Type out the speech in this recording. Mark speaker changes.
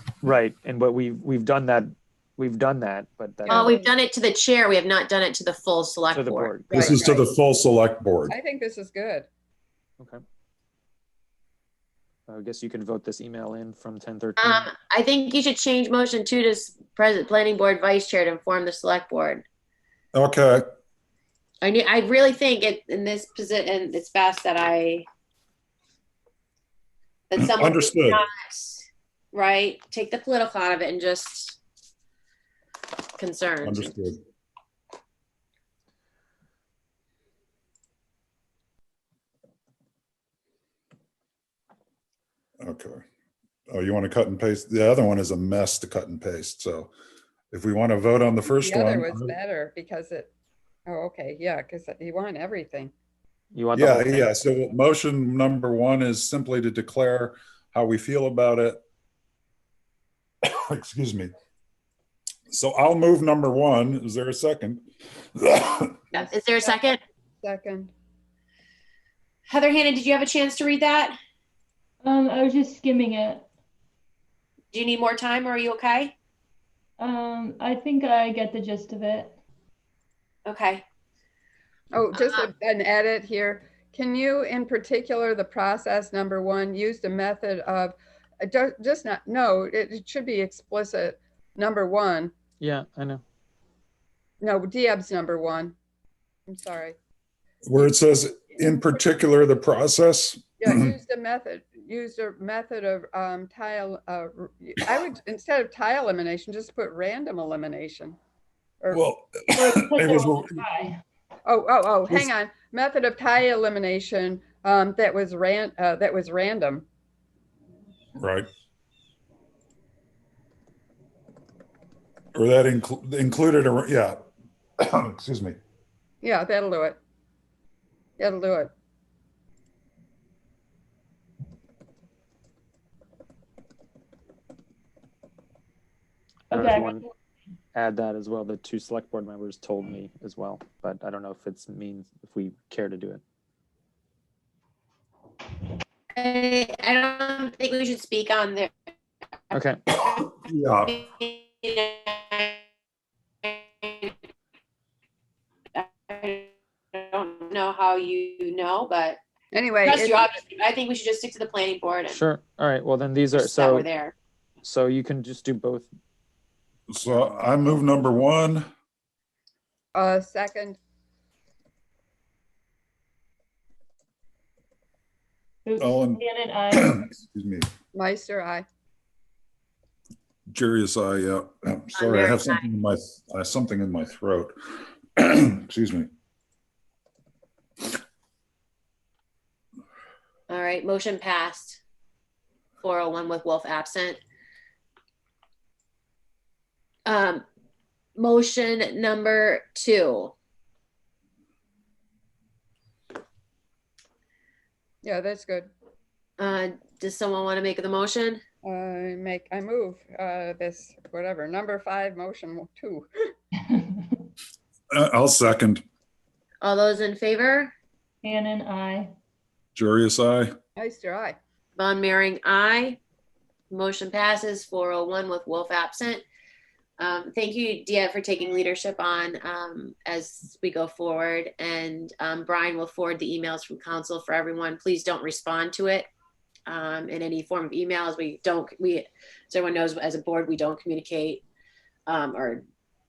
Speaker 1: Right, and but we, we've done that, we've done that, but that.
Speaker 2: Well, Uh, we've done it to the chair. We have not done it to the full select
Speaker 1: To the board.
Speaker 2: board.
Speaker 3: This is to the full select board.
Speaker 4: I think this is good.
Speaker 1: Okay. I guess you can vote this email in from ten thirteen.
Speaker 2: Um, I think you should change motion two to s- president, planning board, vice chair to inform the select board.
Speaker 3: Okay,
Speaker 2: I knew, I really think it, in this position, it's best that I. That someone. who's
Speaker 3: Understood.
Speaker 2: not, Right, take the political out of it and just. Concerns.
Speaker 3: understood. Okay. Oh, you want to cut and paste? The other one is a mess to cut and paste, so if we want to vote on the first
Speaker 4: The other
Speaker 3: one.
Speaker 4: was better because it, oh, okay, yeah, because you want everything.
Speaker 1: You want the whole
Speaker 3: Yeah,
Speaker 1: thing?
Speaker 3: yeah, so motion number one is simply to declare how we feel about it. Excuse me. So I'll move number one. Is there a second?
Speaker 2: Yeah. Is there a second?
Speaker 4: Second,
Speaker 2: Heather Hannah, did you have a chance to read that?
Speaker 5: Um, I was just skimming it.
Speaker 2: Do you need more time or are you okay?
Speaker 5: Um, I think I get the gist of it.
Speaker 2: Okay.
Speaker 4: oh, just a- an edit here. Can you, in particular, the process number one, use the method of, uh, don't- just not, no, it it should be explicit. Number one,
Speaker 1: Yeah, I know.
Speaker 4: no, Dieb's number one. I'm sorry.
Speaker 3: Where it says, in particular, the process,
Speaker 4: Yeah, used a method, used a method of um, tile, uh, r- I would, instead of tile elimination, just put random elimination. Or, oh,
Speaker 3: well, it was,
Speaker 5: Bye.
Speaker 4: oh, oh,
Speaker 3: was-
Speaker 4: hang on, method of tile elimination um, that was ran, uh, that was random.
Speaker 3: right. Or that inclu- included, a yeah. Excuse me.
Speaker 4: Yeah, that'll do it. That'll do it.
Speaker 1: I don't know if
Speaker 5: Okay.
Speaker 1: you want to add that as well. The two select board members told me as well, but I don't know if it's means if we care to do it.
Speaker 2: I, I don't think we should speak on there.
Speaker 1: Okay,
Speaker 3: Yeah,
Speaker 2: I don't know how you know, but
Speaker 4: Anyway,
Speaker 2: trust you,
Speaker 4: it-
Speaker 2: obviously, I think we should just stick to the planning board and
Speaker 1: sure. All right. Well, then these are
Speaker 2: just that we're
Speaker 1: so
Speaker 2: there.
Speaker 1: so you can just do both.
Speaker 3: so I move number one.
Speaker 4: uh, second,
Speaker 5: Oops.
Speaker 3: All in-
Speaker 5: Janet, I,
Speaker 3: Excuse me.
Speaker 4: Meister, I,
Speaker 3: Jurius, I, uh, I'm sorry, I have
Speaker 2: very
Speaker 3: something in my, I have something in my throat. Excuse me.
Speaker 2: All right, motion passed. Four oh one with Wolf absent. Um, motion number two.
Speaker 4: yeah, that's good.
Speaker 2: Uh, does someone want to make the motion?
Speaker 4: I make, I move uh, this, whatever, number five, motion two.
Speaker 3: Uh, I'll second.
Speaker 2: All those in favor?
Speaker 5: Shannon, I,
Speaker 3: Jurius, I,
Speaker 4: Meister, I.
Speaker 2: Von Mering, aye. Motion passes four oh one with Wolf absent. Um, thank you, Dia, for taking leadership on, um, as we go forward. And, um, Brian will forward the emails from council for everyone. Please don't respond to it. Um, in any form of emails, we don't, we, so everyone knows, as a board, we don't communicate, um, or